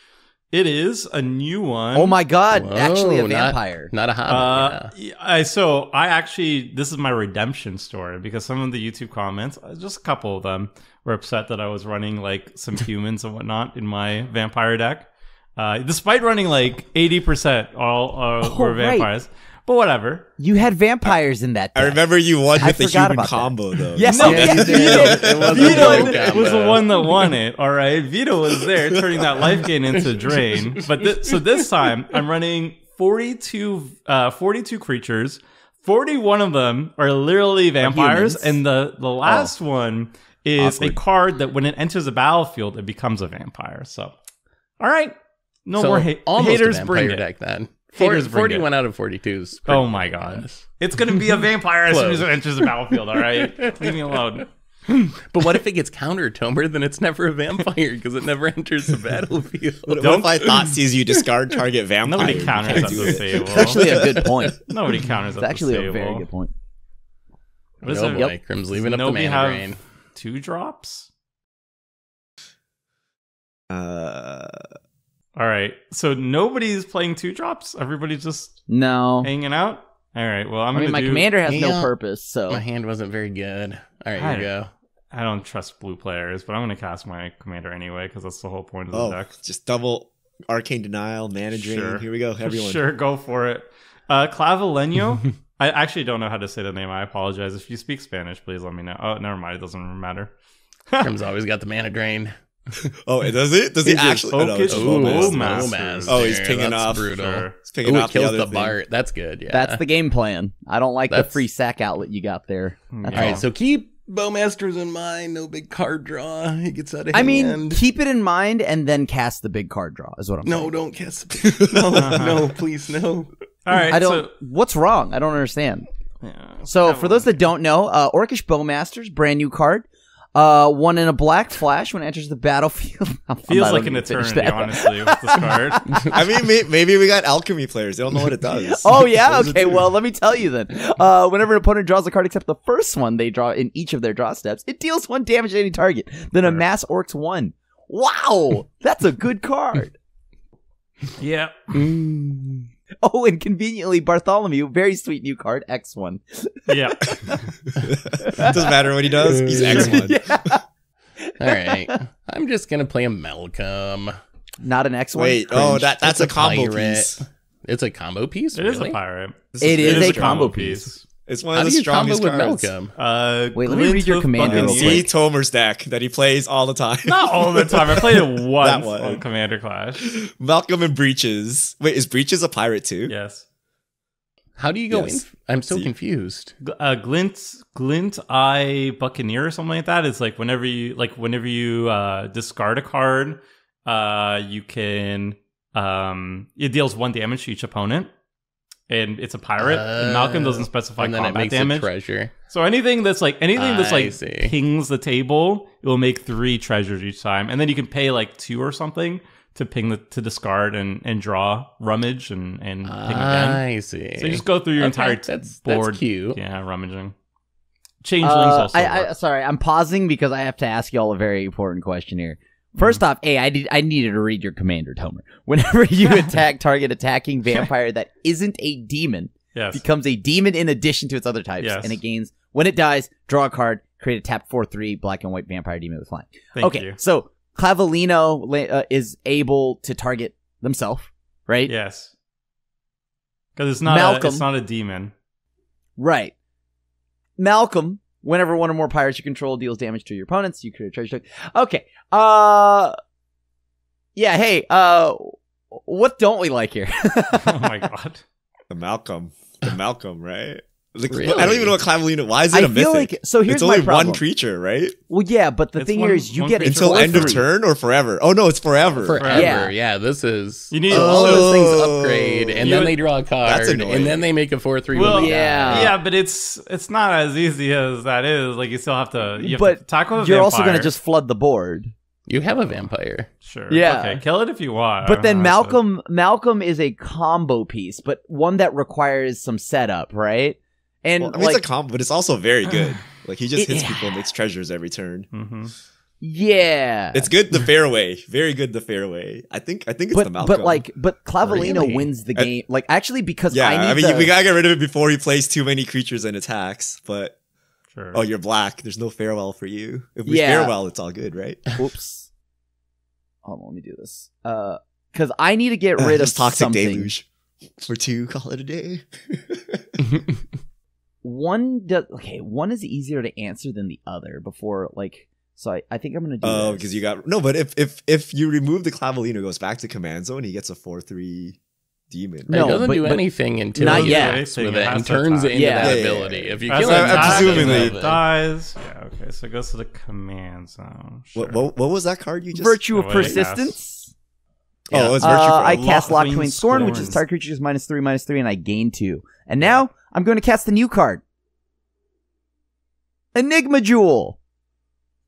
It is a new one. Oh my god! Whoa, actually, a vampire. Not a Uh, hobbit. yeah. yeah, I so I actually this is my redemption story because some of the YouTube comments, uh, just a couple of them, were upset that I was running like some humans and whatnot in my vampire deck, uh, despite running like eighty percent all uh, Oh, were right. Vampires. But whatever. You had vampires in that. I remember you won I with the human about that. combo, though. Yes, No, yeah, yeah, you Vito, It was Vito great was the one that won it. All right, Vito was there, turning that life gain into drain. But thi- so this time, I'm running 42, uh, 42 creatures. 41 of them are literally vampires, humans. and the the last one is a card that when it enters the battlefield, it becomes a vampire. So, all right, no so more ha- haters. a Bring vampire it. deck then. Haters 40, 41 out of 42 is Oh my good. god, it's gonna be a vampire as soon as it enters the battlefield. All right, leave me alone. But what if it gets countered, Tomer? Then it's never a vampire because it never enters the battlefield. What, what Don't- if I thought sees you discard target vampire? Nobody You counters can't at the table. It's actually a good point. Nobody counters It's actually the a very good point. What is oh it? boy, Crim's leaving Does up the nobody mana have two drops? Uh, All right. So nobody's playing two drops. Everybody's just No, hanging out. All right. Well, I'm I mean gonna my do. commander has no Yeah. purpose. So My hand wasn't very good. All right, I- here you go. I don't trust blue players, but I'm gonna cast my commander anyway because that's the whole point of the oh, deck. just double arcane denial, mana drain. Sure. Here we go, everyone. Sure, go for it. Uh, Clavileño. I actually don't know how to say the name. I apologize. If you speak Spanish, please let me know. Oh, never mind. It doesn't matter. Crim's always got the mana drain. Oh, it does it? Does he Is it actually? oh, no. Oh, he's There, pinging that's off. Brutal. Sure. He's pinging Ooh, off kills the the, other thing. Bart. That's good. Yeah. That's the game plan. I don't like the free sack outlet you got there. That's Yeah. All all. right, so keep Bowmasters in mind. No big card draw. He gets out of I hand. mean, keep it in mind and then cast the big card draw. Is what I'm saying. no, saying. don't cast. no, no, please, no. All right. I don't. So, what's wrong? I don't understand. yeah. So for those that don't know, uh, Orcish Bowmasters, brand new card. Uh, one in a black flash when it enters the battlefield. I'm feels like an eternity, honestly, with this card. I mean, may- maybe we got alchemy players. They don't know what it does. Oh yeah, What does it okay. Well, let me tell you then. Uh, whenever an opponent draws a card except the first one they draw in each of their draw steps, it deals one damage to any target. Then a mass orcs one. Wow, that's a good card. yeah. Oh, and conveniently Bartholomew, very sweet new card, X one. Yeah. Doesn't matter what he does. He's X one. yeah. All right, I'm just gonna play a Malcolm. Not an X one. Wait. Oh, Cringe. that that's It's a combo pirate. piece. It's a combo piece. It is really? a pirate. This It is It a a combo piece. It's one How of do the you combo strongest with. Malcolm? Uh, Wait, let me read your Glint-Horn commander real Buccaneer. See Tomer's deck that he plays all the time. Not all the time. I played it once one. on Commander Clash. Malcolm and Breeches. Wait, is Breeches a pirate too? Yes. How do you go Yes. in? I'm so See. confused. Uh, Glint, Glint Eye Buccaneer or something like that is like whenever you like whenever you uh, discard a card, uh, you can um, it deals one damage to each opponent, and it's a pirate. and Malcolm doesn't specify and then it combat makes damage. a treasure. So anything that's like anything that's like pings the table, it will make three treasures each time, and then you can pay like two or something to ping the to discard and and draw rummage and and ping again. I see. So you just go through your Okay, entire t- that's- that's board. cute. Yeah, rummaging. Changelings Uh, also. I, I, sorry, I'm pausing because I have to ask you all a very important question here. First off, A, I did I needed to read your commander, Tomer. Whenever you attack target attacking vampire that isn't a demon, yes. becomes a demon in addition to its other types, Yes. and it gains when it dies, draw a card, create a tap four three black and white vampire demon with flying. Thank okay, you. so Clavileño uh, is able to target themselves, right? Yes. Because it's not a, Malcolm. it's not a demon. Right. Malcolm, whenever one or more pirates you control deals damage to your opponents, you create a treasure token. Okay. Uh Yeah, hey, uh what don't we like here? oh my god. The Malcolm. The Malcolm, right? Like, Really? I don't even know what Clavileño. Why is it I a feel mythic? like so here's it's only my problem. one creature, right? well, yeah, but the It's thing one- here is you get creature Until four end of turn or forever? Oh no, it's forever. Forever. Yeah. Yeah. this is. You need- all those oh. things Oh. upgrade, and then would- they draw a card, That's annoying. and then they make a four three. Well, Yeah. yeah, but it's it's not as easy as that is. Like you still have to You have but to tackle. You're also going to just flood the board. You have a vampire. sure. Yeah. Okay, kill it if you want. But then Honestly. Malcolm Malcolm is a combo piece, but one that requires some setup, right? And Well, I mean, like it's a comp, but it's also very good. Like he just It- hits people and makes treasures every turn. Mhm. yeah. It's good the fairway. Very good the fairway. I think I think it's but the Malcolm. but like but Clavileño Really? wins the Uh, game. Like actually because yeah, I need I, mean the- we gotta get rid of it before he plays too many creatures and attacks. But Sure. oh, you're black. There's no farewell for you. If we Yeah. farewell, it's all good, right? Whoops. Hold on, let me do this. Uh, because I need to get rid of toxic something. deluge for two. Call it a day. One does okay. One is easier to answer than the other. Before like, so I, I think I'm gonna do. Oh, this. because you got no. But if if if you remove the Clavileño, goes back to command zone. He gets a four three demon. No, it doesn't but- do but- anything until Not he yet. with it it and turns it into Yeah. that Yeah, yeah, ability. yeah. If you kill it- it, I'm it dies. Yeah. Okay. So it goes to the command zone. Sure. What, what what was that card you just? virtue of Oh, wait, persistence. Oh, it's virtue. Uh, for I cast Lockling Locked Scorn, which is Scorn. target creatures minus three, minus three, and I gain two. And now I'm going to cast the new card, Enigma Jewel.